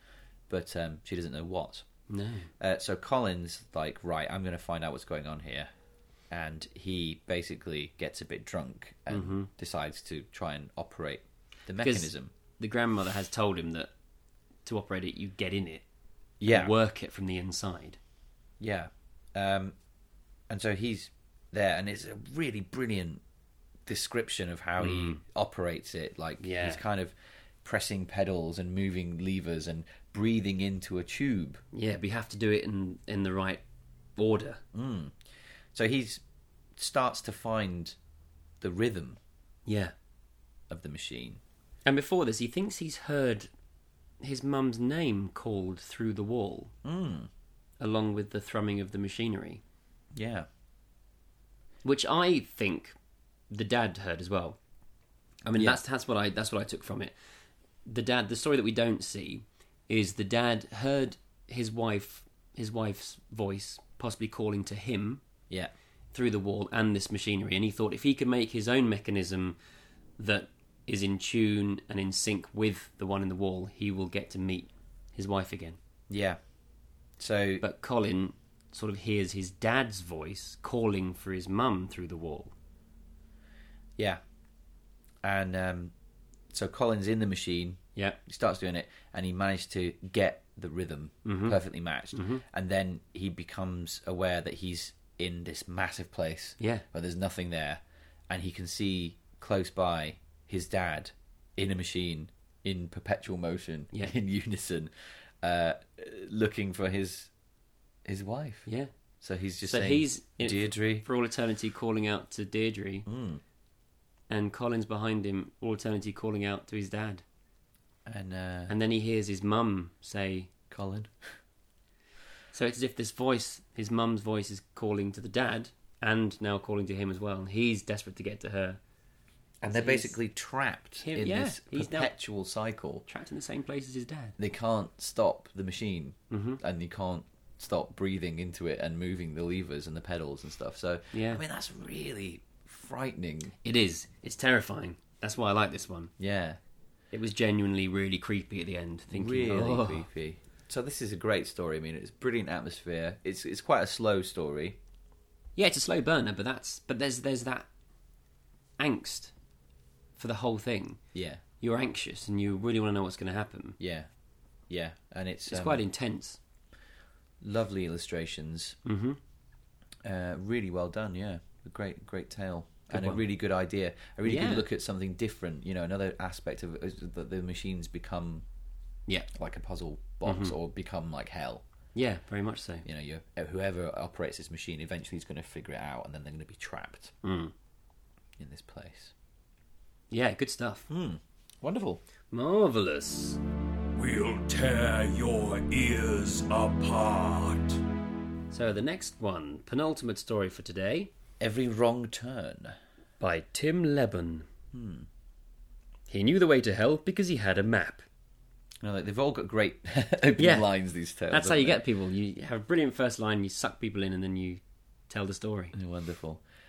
but um, she doesn't know what. No. Uh, so Colin's like, right, I'm going to find out what's going on here. And he basically gets a bit drunk and Mm-hmm. decides to try and operate the Because mechanism. The grandmother has told him that to operate it, you get in it. Yeah. work it from the inside. Yeah. Um, and so he's there, and it's a really brilliant description of how he operates it. Like Mm. Yeah. he's kind of pressing pedals and moving levers and breathing into a tube. Yeah, we have to do it in in the right order. So he's starts to find the rhythm Yeah. of the machine. And before this, he thinks he's heard his mum's name called through the wall, Hmm. along with the thrumming of the machinery, Yeah. which I think the dad heard as well. I mean, that's that's what I that's what I took from it. The dad, the story that we don't see, is the dad heard his wife his wife's voice possibly calling to him Yeah. through the wall and this machinery, and he thought if he could make his own mechanism that is in tune and in sync with the one in the wall, he will get to meet his wife again. Yeah. So But Colin sort of hears his dad's voice calling for his mum through the wall. yeah. And um, so Colin's in the machine Yeah, he starts doing it and he managed to get the rhythm perfectly matched and then he becomes aware that he's in this massive place Yeah. where there's nothing there and he can see close by his dad in a machine in perpetual motion Yeah. in unison uh, looking for his his wife yeah. so he's just So saying he's in it Deirdre for all eternity calling out to Deirdre, and Colin's behind him, all eternity calling out to his dad. and uh, And then he hears his mum say, Colin So it's as if this voice, his mum's voice, is calling to the dad and now calling to him as well. He's desperate to get to her, and they're he's- basically trapped Him- in yeah, this he's now- perpetual cycle trapped in the same place as his dad. they can't stop the machine Mm-hmm. and you can't stop breathing into it and moving the levers and the pedals and stuff so Yeah. i mean that's really frightening It is. It's terrifying. That's why I like this one. yeah It was genuinely really creepy at the end, thinking, really "Oh." creepy so this is a great story i mean it's brilliant atmosphere it's it's quite a slow story Yeah, it's a slow burner, but that's but there's there's that angst for the whole thing. yeah You're anxious and you really want to know what's going to happen. yeah yeah and it's It's um, quite intense. lovely illustrations mm-hmm. uh, really well done yeah a great great tale and one. a really good idea a really Yeah. good look at something different you know another aspect of is that the machines become Yeah, like a puzzle box or become like hell. yeah, very much so. You know, you whoever operates this machine eventually is going to figure it out, and then they're going to be trapped in this place. Yeah, good stuff. Wonderful. Marvelous. We'll tear your ears apart. So the next one, penultimate story for today, Every wrong turn. by Tim Leban. Hmm. He knew the way to hell because he had a map. You know, like, they've all got great opening Yeah. lines. These tales. That's how you haven't get people. You have a brilliant first line, you suck people in, and then you tell the story. they? Wonderful.